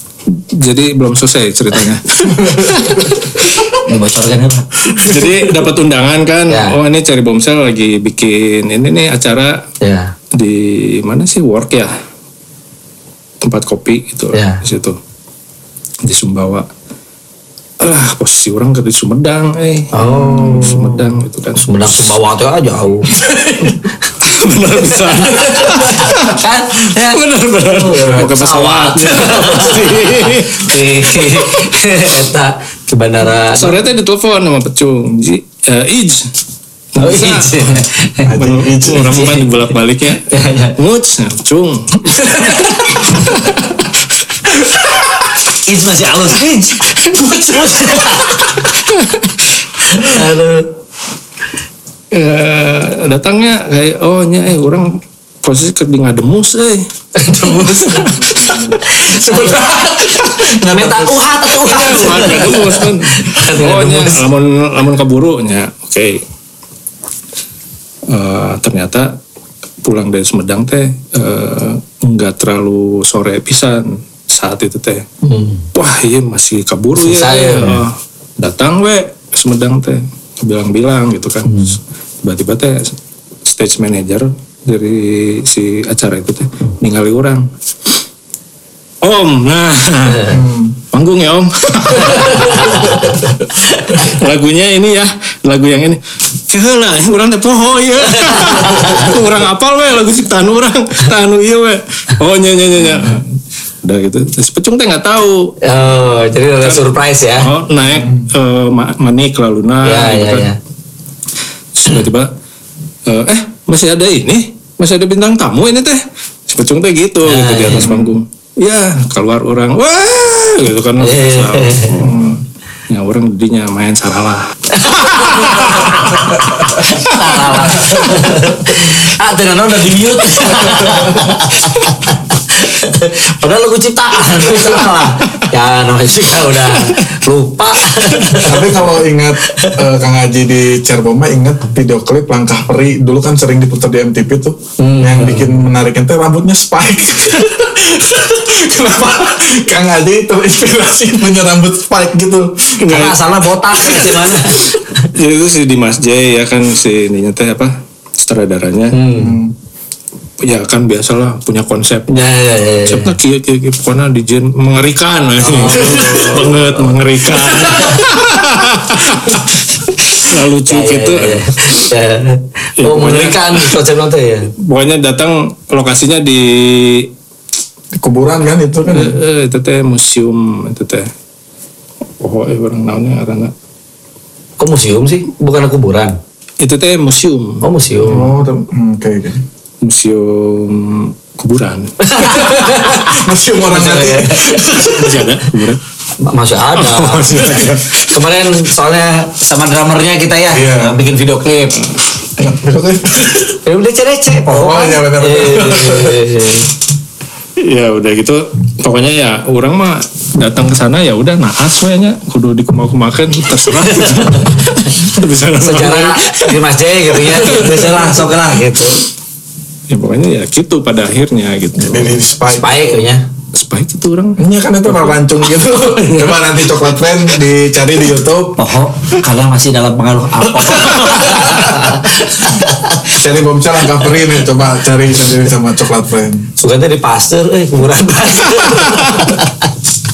jadi belum selesai ceritanya apa? jadi dapat undangan kan Ya. oh ini Cherry Bombshell lagi bikin ini nih acara Ya. di mana sih work ya tempat kopi gitu Ya. di situ di Sumbawa ah posisi orang ke di Sumedang eh Oh. Sumedang gitu kan Sumedang Sumbawa teh aja jauh. benar bisa kan? Ya. benar benar mau ke pesawat pasti Eta ke bandara. sore teh ditelepon sama pecung Ji eh, Ij Oh. Ij. Bener, orang mah dibolak balik ya Ya, ya. Ij masih halus. Ij. Aduh. Eh, datangnya kayak oh nya eh orang posisi ke di ngademus eh Tembus. Nggak minta uhat atau uhat. Ngademus kan oh nya lamun lamun kaburu nya oke Eh, ternyata pulang dari Sumedang teh eh, nggak terlalu sore pisan saat itu teh. Hmm. wah iya masih kaburu Sisa ya, ya. Datang we Sumedang teh. Bilang-bilang gitu kan. Hmm. tiba-tiba teh stage manager dari si acara itu teh ningali orang. Om, nah. Panggung ya Om. Lagunya ini ya, lagu yang ini. keheula urang teh poho ieu urang apal we lagu ciptaan urang anu ieu we. Oh nya nya nya nya udah gitu terus pecung teh nggak tahu Oh, jadi ada surprise ya. oh naik eh, ma- manik lalu nah Ya, gitu ya, kan. ya. Tiba-tiba eh, eh masih ada ini masih ada bintang tamu ini teh si pecung teh gitu Ya, gitu di atas panggung ya keluar orang wah gitu kan Eh. Oh. ya orang dinya main Salah. ah, ternyata udah di mute. Padahal lagu ciptaan. Salah. Ya, namanya juga udah lupa. Tapi kalau ingat eh, Kang Haji di Cirebon mah ingat video klip Langkah Peri dulu kan sering diputar di MTV tuh yang bikin menariknya teh rambutnya spike. Kenapa Kang Haji terinspirasi punya rambut spike gitu? Karena asalnya botak sih mana. Jadi itu si Dimas J ya kan si ininya teh apa sutradaranya ya kan biasalah punya konsep Ya, ya, ya, ya. konsepnya kia kia kia pokoknya mengerikan banget mengerikan Nah, lucu Ya, ya, gitu ya, ya. Ya. Ya, Oh, mengerikan konsep nanti ya. pokoknya datang lokasinya di Di kuburan kan itu kan. eh, eh, itu teh museum itu teh oh eh orang naonnya karena Kok museum sih? Bukan kuburan. itu teh museum Oh, museum. Oh, hmm, oke oke. Museum kuburan Museum orang mati. ya. masih ada kuburan Ma- Masih ada. Kemarin soalnya sama drummernya kita ya Iya. yang bikin video klip. Oke. Ya udah receh Oh, iya, benar. ya udah gitu pokoknya ya orang mah datang ke sana ya udah naas we nya kudu dikumak-kumakan terserah gitu. bisa Secara di Mas Jay gitu ya. Lah, sok lah gitu. Ya pokoknya ya gitu pada akhirnya gitu Ini spike. Baik kayaknya. spike itu orang Ini kan itu rancung gitu. Coba nanti coklat friend dicari di YouTube. Oh, kalian masih dalam pengaruh apa? Cari bomcel langkah peri nih. Coba cari sendiri sama coklat friend. Sukanya di pasteur, eh kuburan pasteur.